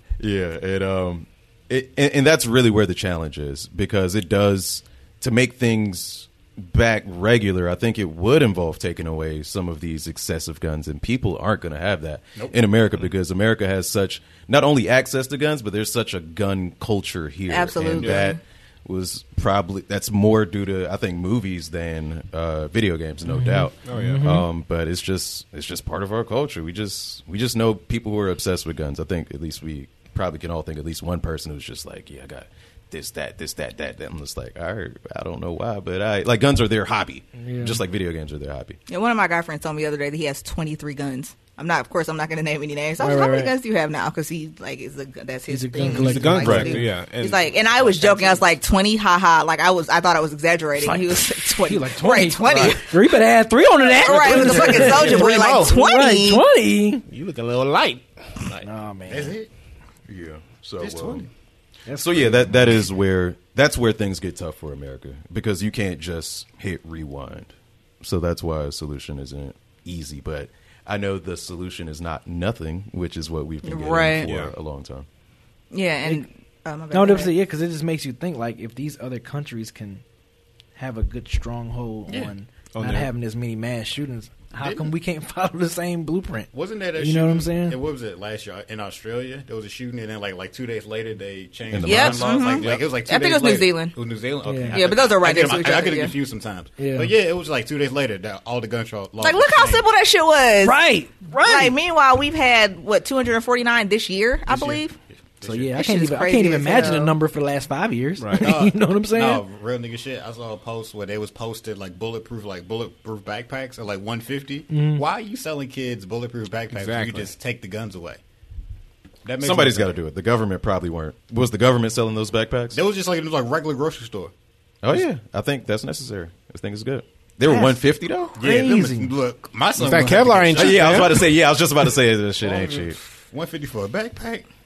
Yeah, it um, it and, and that's really where the challenge is because it does to make things back regular. I think it would involve taking away some of these excessive guns, and people aren't going to have that in America because America has such not only access to guns, but there's such a gun culture here. Absolutely. and that was probably that's more due to I think movies than uh, video games, no doubt. Oh yeah. Um, but it's just it's just part of our culture. We just we just know people who are obsessed with guns. I think at least we probably can all think at least one person who's just like, yeah, I got this, that, this, that, that. that. I'm just like, all right, I don't know why, but I like guns are their hobby, just like video games are their hobby. Yeah, one of my guy friends told me the other day that he has 23 guns. I'm not, of course, I'm not going to name any names. I was Right, how right, many right. guns do you have now? Because he like is a that's his He's a thing. gun He's a gun He likes to collector, do. yeah. And- He's like, and I was joking. I was like 20, haha. Like I was, I thought I was exaggerating. like- he was like 20, like 20. right? 20, Right. You better add three on to that. right? It was a fucking soldier boy, like Three 20. Right, 20. You look a little light. Oh, man. Yeah. So um, so yeah, that that is where that's where things get tough for America because you can't just hit rewind. So that's why a solution isn't easy. But I know the solution is not nothing, which is what we've been getting Right. for Yeah. a long time. Yeah, and oh, my bad, No, go that's yeah, because it just makes you think like if these other countries can have a good stronghold on On not their- having as many mass shootings, how Didn't- come we can't follow the same blueprint? Wasn't that a You know what I'm saying? And what was it last year in Australia? There was a shooting, and then like like two days later they changed In the the Yep, gun laws. Like, like mm-hmm. it was like two I think it was New. Zealand. It was New Zealand. Okay. Yeah. Yeah, but those are right I next to each I, I other, get it yeah. confused sometimes. Yeah. But yeah, it was like two days later that all the gun laws. Like, look how simple that shit was. Right, right. Like, meanwhile, we've had what 249 this year, I believe. So yeah, I can't even I can't even imagine hell. a number for the last five years. Right. you know what I'm saying? No, real nigga shit. I saw a post where they was posted like bulletproof, like bulletproof backpacks at like one Mm-hmm. Why are you selling kids bulletproof backpacks? When you just take the guns away. That makes Somebody's no got to do it. The government probably weren't. Was the government selling those backpacks? That was just like it was like regular grocery store. Oh yeah, I think that's necessary. I think it's good. They were 150 though. Yeah, them Crazy. look, my son. That gonna have to Kevlar get ain't Oh, cheap. yeah, I was about to say. Yeah, I was just about to say this shit ain't cheap. 150 for a backpack.